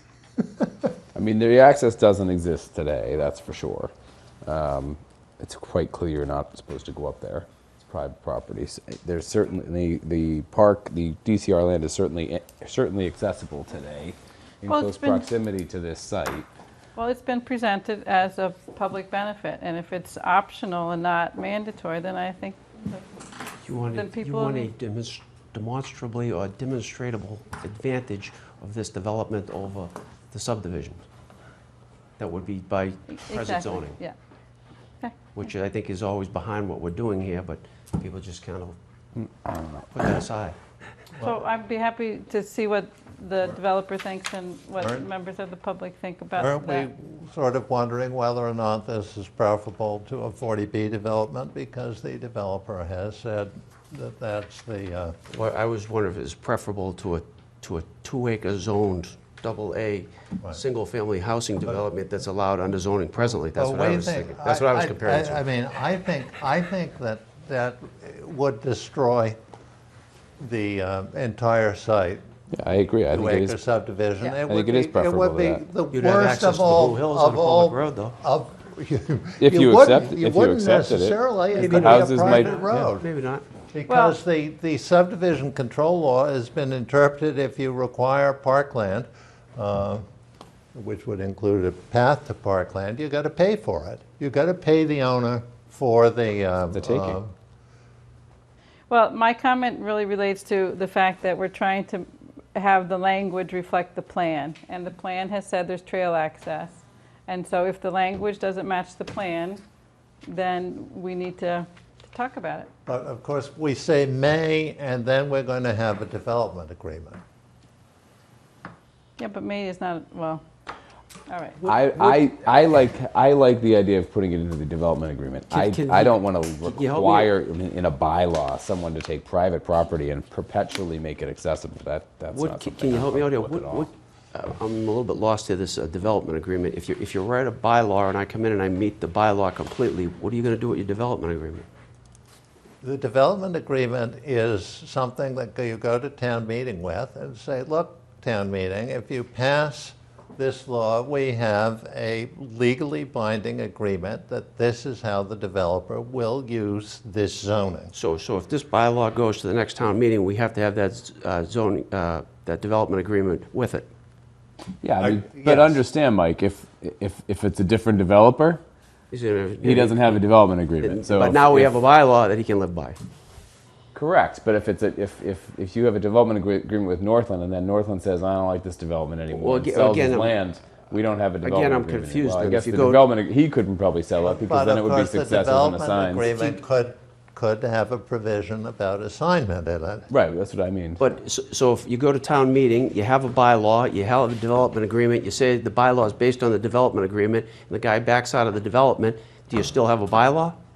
I mean, the access doesn't exist today, that's for sure. Um, it's quite clear you're not supposed to go up there. It's private property. S- There's certainly, the park, the DCR land is certainly, eh, certainly accessible today in Well, close it's been- proximity to this site. Well, it's been presented as a public benefit, and if it's optional and not mandatory, then I think, You want, Then a- you people- want a demonst- demonstrably or demonstratable advantage of this development over the subdivision. That would be by present exactly, zoning, yeah. which I think is always behind what we're doing here, but people just kind of put that aside. So I'd be happy to see what the developer thinks and what Alright. members of the public think Uh, about Aren't that. we sort of wondering whether or not this is preferable to a 40B development? Because the developer has said that that's the, uh, Well, I was wondering if it's preferable to a, to a two-acre zoned, double-A, Right. single-family housing development that's allowed under zoning presently. That's Well, what I wait a was minute. thinking. That's what I was comparing I to. mean, I think, I think that that would destroy the uh, entire site, Yeah, I agree. I two think it acre is subdivision. Yeah. I would think it is be- preferable to It that. would be the You'd have worst access to of the all, Blue Hills on of a public all. road, though. Of, you If you wouldn't- accept- if you wouldn't accepted it, necessarily, the it'd be a houses might- private Yeah. road. Maybe not. Because the, the subdivision control law has been interpreted if you require parkland, uh, which would include a path to parkland, you gotta pay for it. You gotta pay the owner for the, um. the taking. um, Well, my comment really relates to the fact that we're trying to have the language reflect the plan, and the plan has said there's trail access. And so if the language doesn't match the plan, then we need to to talk about it. But of course, we say may, and then we're gonna have a development agreement. Yeah, but May is not, well, all right. I, I, I like I like the idea of putting it into the development agreement. Can- I, can I you- don't want to you help me? require in, in a bylaw someone to take private property and perpetually make it accessible. That that's What, not can something can you I'm help me out here? comfortable with What- at all. what- uh, I'm a little bit lost here, this uh, development agreement. If you, if you write a bylaw and I come in and I meet the bylaw completely, what are you going to do with your development agreement? The development agreement is something that you go to town meeting with and say, look, town meeting, if you pass this law, we have a legally binding agreement that this is how the developer will use this zoning. So, so if this bylaw goes to the next town meeting, we have to have that z- uh, zoning, uh, that development agreement with it. Yeah, I I- mean, but yes. understand, Mike, if if if it's a different developer, He's gonna- he doesn't have a development agreement. So But if- now we if- have a bylaw that he can live by. correct. But if it's a, if if if you have a development agree- agreement with Northland, and then Northland says, I don't like this development anymore, Well, and aga- sells his again, I'm- land. We don't have a development I'm agreement. confused Well, I then. guess If you the go- development ag- he couldn't probably sell it because But of then it would be course, the successive and development assigned. agreement could, could have a provision about assignment in it. Right, that's what I mean. But, s- so if you go to town meeting, you have a bylaw, you have a development agreement, you say the bylaw is based on the development agreement, and the guy backs out of the development, do you still have a bylaw?